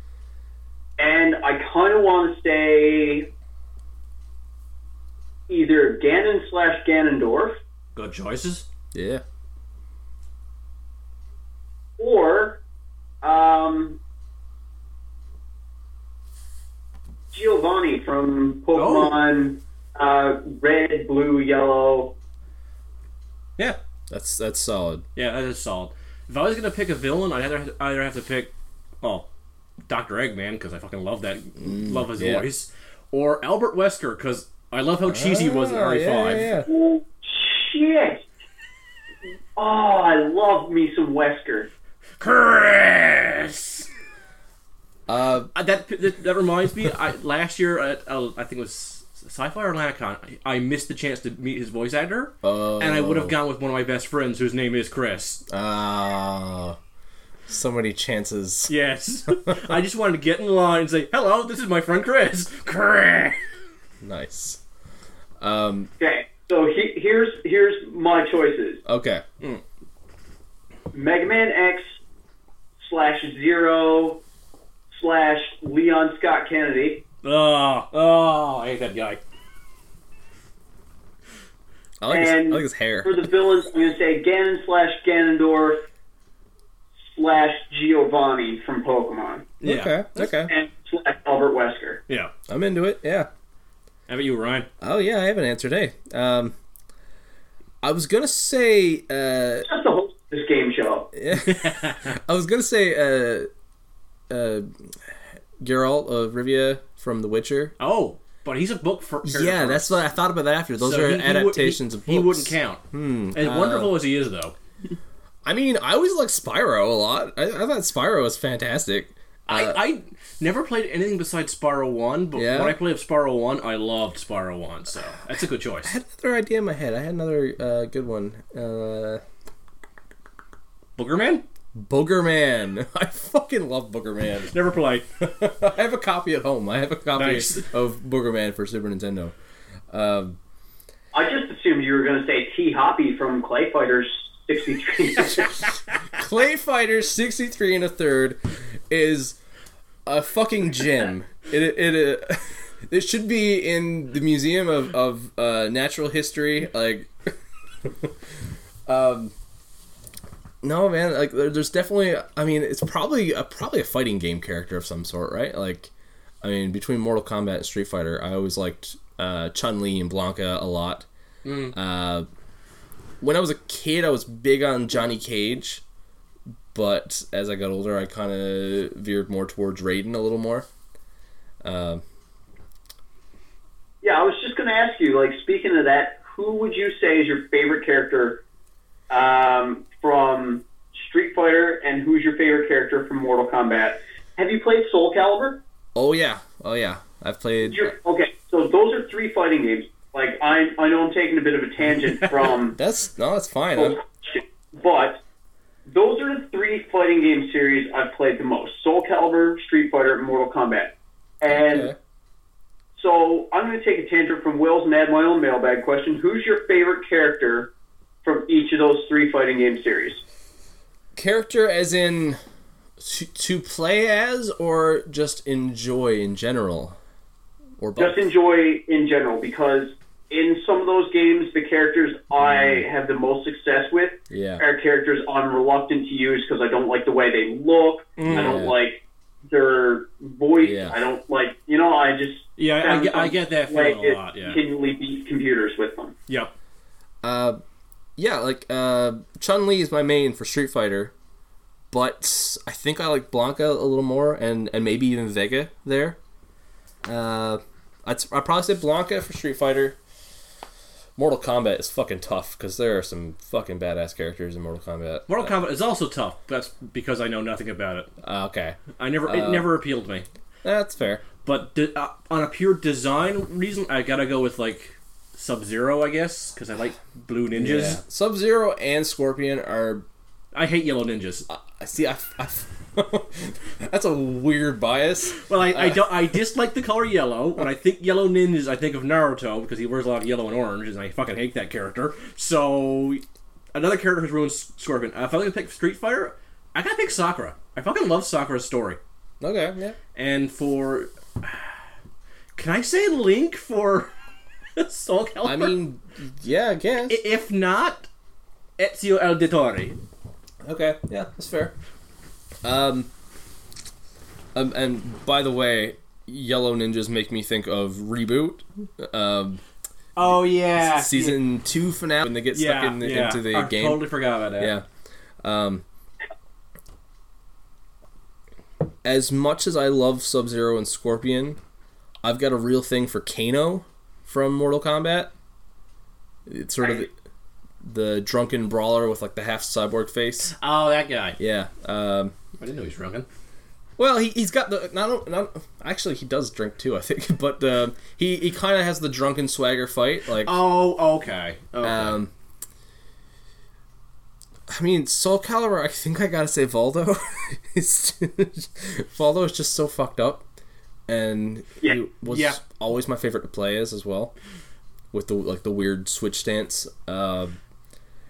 and I kind of want to say either Ganon slash Ganondorf Good choices. Yeah. or um, Giovanni from Pokemon uh, Red, Blue, Yellow. Yeah. That's that's solid. Yeah, that is solid. If I was gonna pick a villain, I'd either either have to pick, well, Doctor Eggman because I fucking love that, love his Mm, yeah. voice, or Albert Wesker because I love how cheesy he was in Oh, RE5. yeah, yeah, yeah. Oh, shit. Oh, I love me some Wesker. Chris. Uh, Uh, that, that that reminds me. I last year at uh, I think it was Sci-Fi or Atlanticon, I, I missed the chance to meet his voice actor, oh, Uh. and I would have gone with one of my best friends whose name is Chris. Ah, so many chances. Yes, I just wanted to get in line and say hello. This is my friend Chris. Chris. Nice. Um. Okay, so he, here's here's my choices: Okay. Mega Man X slash Zero slash Leon Scott Kennedy. Oh, oh, I hate that guy. I like, his, I And like his hair. For the villains, I'm gonna say Ganon slash Ganondorf slash Giovanni from Pokemon Yeah. Okay. Okay. and slash Albert Wesker. Yeah. I'm into it. Yeah. How about you, Ryan? Oh yeah, I have an answer today. Um. I was gonna say. Uh. That's the whole this game show. I was gonna say. Uh. Uh. Geralt of Rivia from The Witcher. Oh, but he's a book for. Yeah, that's what I thought about that after. Those So are he- he would- adaptations he, of books. Hmm, uh, He wouldn't count. as wonderful as he is, though, I mean, I always liked Spyro a lot. I, I thought Spyro was fantastic. I, I never played anything besides Spyro One. But Uh, Yeah? when I played Spyro One, I loved Spyro One. So that's a good choice. had another idea in my head. I had another uh, good one. Uh, Boogerman Boogerman. I fucking love Boogerman. never played. I have a copy at home. I have a copy Nice. of Boogerman for Super Nintendo. I just assumed you were gonna say T Hoppy from Clay Fighters 63. Clay Fighter 63 and a third is a fucking gem. It it, uh, it should be in the Museum of of uh, Natural History. Like, um, no man, like there, there's definitely. I mean, it's probably a probably a fighting game character of some sort, right? Like, I mean, between Mortal Kombat and Street Fighter, I always liked uh, Chun Li and Blanca a lot. Uh, when I was a kid, I was big on Johnny Cage, but as I got older, I kind of veered more towards Raiden a little more. Um, yeah, I was just gonna ask you. Like, speaking of that, who would you say is your favorite character um, from Street Fighter, and who's your favorite character from Mortal Kombat? Have you played Soul Calibur? oh yeah, oh yeah, I've played. You're, okay, so those are three fighting games. Like, I I know I'm taking a bit of a tangent from That's no, that's fine. Oh, I'm, But those are the three fighting game series I've played the most: Soul Calibur, Street Fighter, and Mortal Kombat. And okay. so I'm going to take a tangent from Will's and add my own mailbag question. Who's your favorite character from each of those three fighting game series? Character as in to, to play as, or just enjoy in general, or both. Just enjoy in general, because in some of those games, the characters Mm-hmm. I have the most success with yeah, are characters I'm reluctant to use because I don't like the way they look. Mm. I don't Yeah. like their voice. Yeah. I don't like, you know, I just Yeah, I, I, get, I get that like feeling it a lot. Yeah. continually beat computers with them. Yep. uh, yeah, like uh, Chun Li is my main for Street Fighter, but I think I like Blanca a little more, and and maybe even Vega there. Uh, I'd, I'd probably say Blanca for Street Fighter. Mortal Kombat is fucking tough because there are some fucking badass characters in Mortal Kombat. Mortal Kombat is also tough. That's because I know nothing about it. Uh, okay, I never it never appealed to me. that's fair. But de- uh, on a pure design reason, I gotta go with like Sub Zero, I guess, because I like blue ninjas. Sub Zero and Scorpion are. I hate yellow ninjas. I see. I, I that's a weird bias. Well, I, Uh, I don't. I dislike the color yellow. When I think yellow ninjas, I think of Naruto because he wears a lot of yellow and orange, and I fucking hate that character. So another character who's ruined S- Scorpion. If I'm gonna pick Street Fighter, I gotta pick Sakura. I fucking love Sakura's story. Okay, yeah. And for can I say Link for Soul Calibur? I mean, yeah, I guess. I- if not Ezio Auditore. Okay, yeah, that's fair. Um, um, and by the way, yellow ninjas make me think of reboot. Um, Oh yeah, season two finale when they get stuck in the, into the I game. Totally forgot about that. Yeah. Um, as much as I love Sub Zero and Scorpion, I've got a real thing for Kano from Mortal Kombat. It's sort of the, the drunken brawler with like the half cyborg face. Oh, that guy. Yeah. Um, I didn't know he was drunken. well, he has got the not, not actually he does drink too, I think, but um, he he kind of has the drunken swagger fight like. Oh, okay. okay. Um, I mean, Soul Calibur. I think I gotta say Valdo. It's- Valdo is just so fucked up, and Yeah. he was Yeah. always my favorite to play as as well, with the like the weird switch stance. Um,